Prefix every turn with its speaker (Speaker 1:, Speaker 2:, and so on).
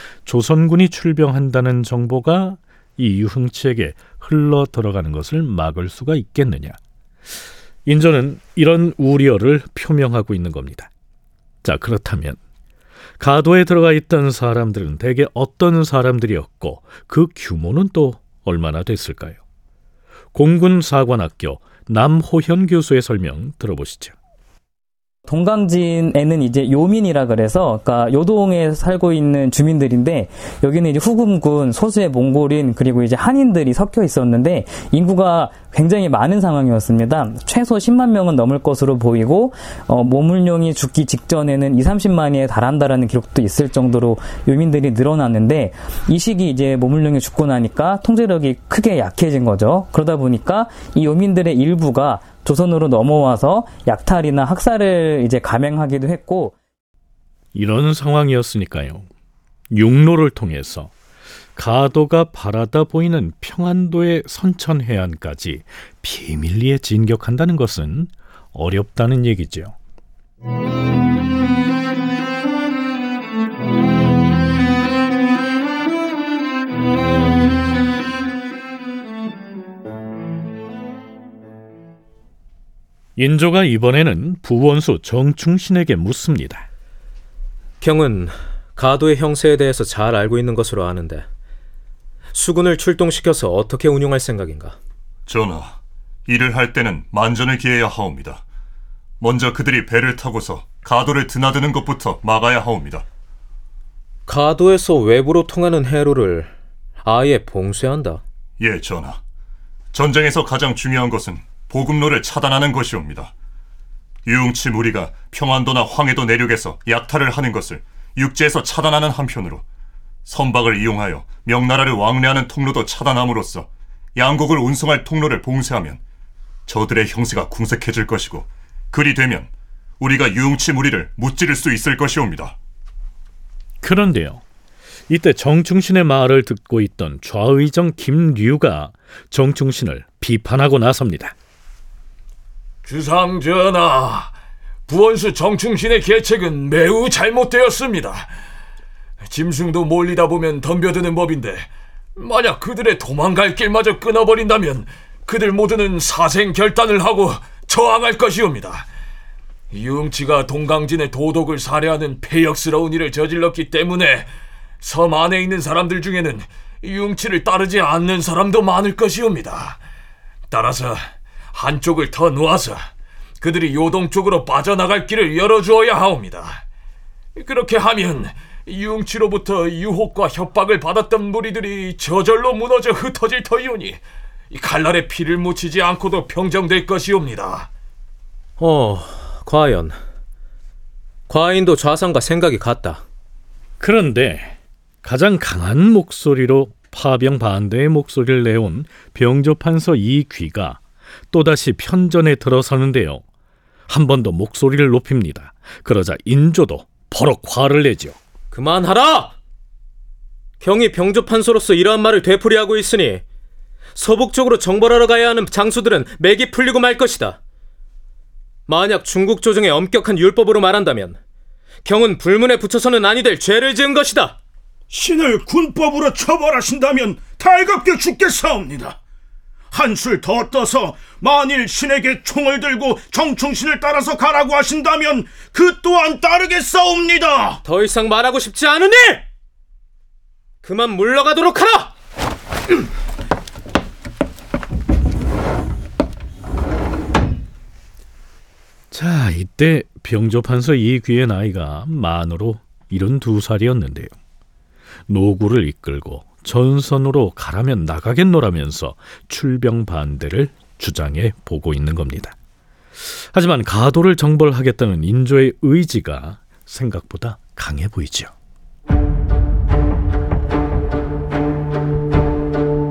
Speaker 1: 조선군이 출병한다는 정보가 이 유흥치에게 흘러 들어가는 것을 막을 수가 있겠느냐. 인조는 이런 우려를 표명하고 있는 겁니다. 자, 그렇다면 가도에 들어가 있던 사람들은 대개 어떤 사람들이었고 그 규모는 또 얼마나 됐을까요? 공군 사관학교 남호현 교수의 설명 들어보시죠.
Speaker 2: 동강진에는 이제 요민이라 그래서 그러니까 요동에 살고 있는 주민들인데 여기는 이제 후금군 소수의 몽골인 그리고 이제 한인들이 섞여 있었는데 인구가 굉장히 많은 상황이었습니다. 최소 10만 명은 넘을 것으로 보이고 어, 모물룡이 죽기 직전에는 2, 30만이에 달한다라는 기록도 있을 정도로 요민들이 늘어났는데 이 시기 이제 모물룡이 죽고 나니까 통제력이 크게 약해진 거죠. 그러다 보니까 이 요민들의 일부가 조선으로 넘어와서 약탈이나 학살을 이제 감행하기도 했고
Speaker 1: 이런 상황이었으니까요. 육로를 통해서 가도가 바라다 보이는 평안도의 선천 해안까지 비밀리에 진격한다는 것은 어렵다는 얘기죠. 인조가 이번에는 부원수 정충신에게 묻습니다.
Speaker 3: 경은 가도의 형세에 대해서 잘 알고 있는 것으로 아는데 수군을 출동시켜서 어떻게 운용할 생각인가?
Speaker 4: 전하, 일을 할 때는 만전을 기해야 하옵니다. 먼저 그들이 배를 타고서 가도를 드나드는 것부터 막아야 하옵니다.
Speaker 3: 가도에서 외부로 통하는 해로를 아예 봉쇄한다.
Speaker 4: 예, 전하. 전쟁에서 가장 중요한 것은 보급로를 차단하는 것이옵니다. 유흥치 무리가 평안도나 황해도 내륙에서 약탈을 하는 것을 육지에서 차단하는 한편으로 선박을 이용하여 명나라를 왕래하는 통로도 차단함으로써 양국을 운송할 통로를 봉쇄하면 저들의 형세가 궁색해질 것이고 그리 되면 우리가 유흥치 무리를 무찌를 수 있을 것이옵니다.
Speaker 1: 그런데요. 이때 정충신의 말을 듣고 있던 좌의정 김류가 정충신을 비판하고 나섭니다.
Speaker 5: 주상 전하, 부원수 정충신의 계책은 매우 잘못되었습니다. 짐승도 몰리다 보면 덤벼드는 법인데 만약 그들의 도망갈 길마저 끊어버린다면 그들 모두는 사생 결단을 하고 저항할 것이옵니다. 유흥치가 동강진의 도독을 살해하는 폐역스러운 일을 저질렀기 때문에 섬 안에 있는 사람들 중에는 유흥치를 따르지 않는 사람도 많을 것이옵니다. 따라서 한쪽을 더 놓아서 그들이 요동 쪽으로 빠져나갈 길을 열어주어야 하옵니다. 그렇게 하면 유흥치로부터 유혹과 협박을 받았던 무리들이 저절로 무너져 흩어질 터이오니 칼날에 피를 묻히지 않고도 평정될 것이옵니다.
Speaker 3: 어, 과연 과인도 좌상과 생각이 같다.
Speaker 1: 그런데 가장 강한 목소리로 파병 반대의 목소리를 내온 병조판서 이귀가 또다시 편전에 들어서는데요. 한 번 더 목소리를 높입니다. 그러자 인조도 버럭 화를 내죠.
Speaker 3: 그만하라! 경이 병조판소로서 이러한 말을 되풀이하고 있으니 서북 쪽으로 정벌하러 가야 하는 장수들은 맥이 풀리고 말 것이다. 만약 중국 조정의 엄격한 율법으로 말한다면 경은 불문에 붙여서는 아니 될 죄를 지은 것이다.
Speaker 6: 신을 군법으로 처벌하신다면 달갑게 죽겠사옵니다. 한술 더 떠서 만일 신에게 총을 들고 정충신을 따라서 가라고 하신다면 그 또한 따르겠사옵니다.
Speaker 3: 더 이상 말하고 싶지 않으니 그만 물러가도록 하라.
Speaker 1: 자, 이때 병조판서 이귀의 나이가 만으로 72살이었는데요. 노구를 이끌고 전선으로 가라면 나가겠노라면서 출병 반대를 주장해 보고 있는 겁니다. 하지만 가도를 정벌하겠다는 인조의 의지가 생각보다 강해 보이죠.